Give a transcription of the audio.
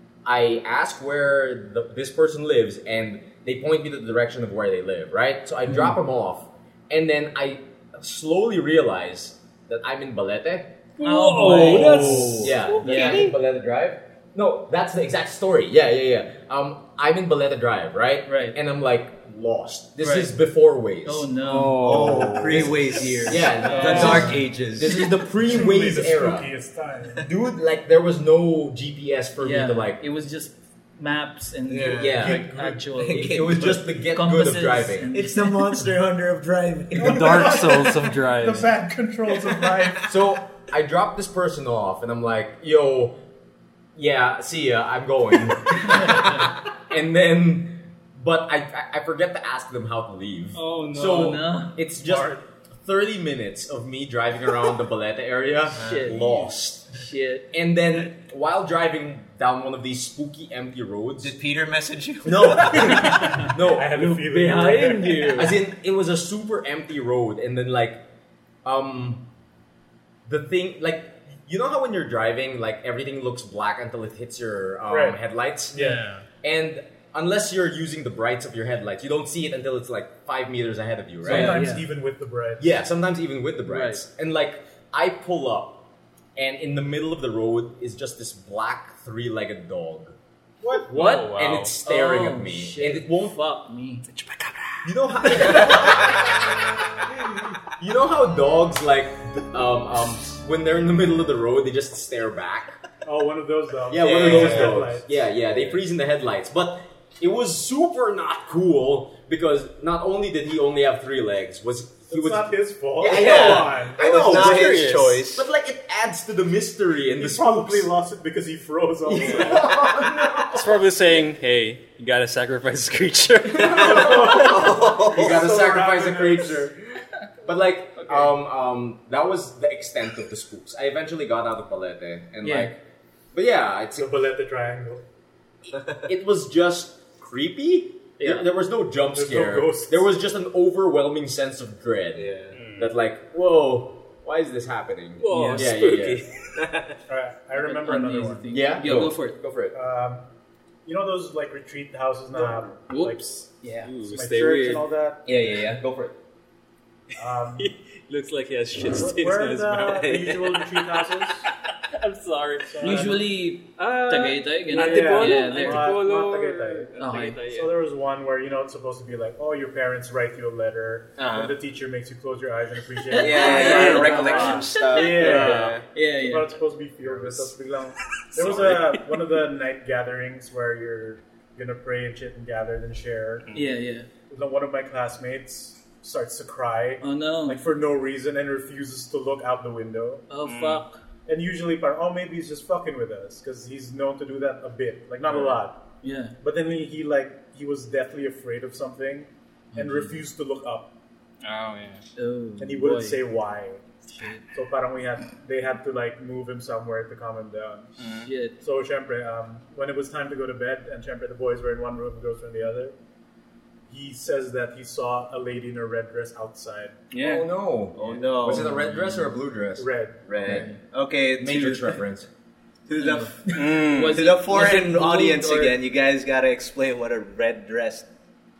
I ask where the, this person lives, and they point me to the direction of where they live. Right, so I drop Mm-hmm. them off, and then I slowly realize that I'm in Balete. Oh, that's Yeah, yeah, I'm in Baleta Drive. No, that's the exact story. Yeah, yeah, yeah. Um, I'm in Baleta Drive, right? Right. And I'm like lost. This Right. is before Waze. Oh no. Oh, pre-ways years. Yeah, The this dark is- ages. This is the Truly pre-Waze the era, spookiest time. dude. Like there was no GPS for yeah. me to like. it was just maps and Yeah. Yeah. like actual It, it was just the get good compasses of driving. and- It's the Monster Hunter of driving. the Dark Souls of The drives. bad controls of life. So I dropped this person off, and I'm like, "Yo, yeah, see ya. I'm going." and then, but I I- I forget to ask them how to leave. Oh no. So no. it's just Hard. 30 minutes of me driving around the Baleta area, Shit. lost. shit. And then while driving down one of these spooky empty roads, Did Peter message you? no, no, I have a feeling you were behind there. you. as in it was a super empty road and then like um the thing like you know how when you're driving like everything looks black until it hits your um, Right. headlights Yeah. and unless you're using the brights of your headlights you don't see it until it's like five meters ahead of you right Sometimes Yeah. even with the bread. yeah sometimes even with the brights and like i pull up and in the middle of the road is just this black three-legged dog What? What? and it's staring Oh, at me shit. and it won't Fuck me. You know how You know how dogs like um, um, when they're in the middle of the road they just stare back? Oh, one of those dogs. Yeah, one Yeah, of those yeah, yeah. dogs. Yeah, yeah, they freeze in the headlights. But it was super not cool because not only did he only have three legs, was he It's was not his fault. Yeah, I Come know. on. I know, It's not I'm his curious. choice. But like it adds to the mystery and He the probably spooks. lost it because he froze all the way. It's probably saying, "Hey, you gotta sacrifice this creature." You gotta So sacrifice a ravenous. creature. But like, um, um, that was the extent of the spooks. I eventually got out of Palete and Yeah. like, but yeah, it's The Baleta Triangle. it was just creepy. Yeah. There, there was no jump There's no scare. ghosts. there was just an overwhelming sense of dread. That like, whoa, why is this happening? Whoa, yeah, Oh, spooky. Alright, I remember An another easy one. thing. Yeah, Yeah, go for it. Go for it. Um, you know those like retreat houses now, like Whoops. Yeah. Ooh, my stay church weird. and all that. Yeah, yeah, yeah. Go for it. Um, Looks like he has shit stains where in are his the, mouth. the usual retreat houses? I'm sorry. Usually uh, Tagaytay, ganun. Antipolo, Yeah, Antipolo. there. Not- Antipolo, not Tagaytay. or- Okay. Tagaytay, So there was one where you know it's supposed to be like, oh, your parents write you a letter, Uh-huh. and the teacher makes you close your eyes and appreciate. it. Yeah, yeah, yeah. Oh, recollection stuff. Yeah. Yeah, yeah. But it's supposed to be filled with us. biglang- There was a one of the night gatherings where you're gonna pray and shit and gather and share. Yeah, yeah. One of my classmates starts to cry Oh no. like mm. for no reason and refuses to look out the window. Oh fuck. And usually, par- oh, maybe he's just fucking with us because he's known to do that a bit, like not a lot. Yeah. But then he, he like he was deathly afraid of something and refused to look up, yeah. Oh. and he wouldn't boy. say why. So parang we had they had to like move him somewhere to calm him down. Mm. Shit. So syempre, um, when it was time to go to bed, and syempre the boys were in one room, the girls were in the other. He says that he saw a lady in a red dress outside. Oh no. Oh no. Was it a red dress or a blue dress? Red. Red. Okay, Major to, reference. to the Was to it- the was it foreign gold audience or- again. You guys gotta explain what a red dressed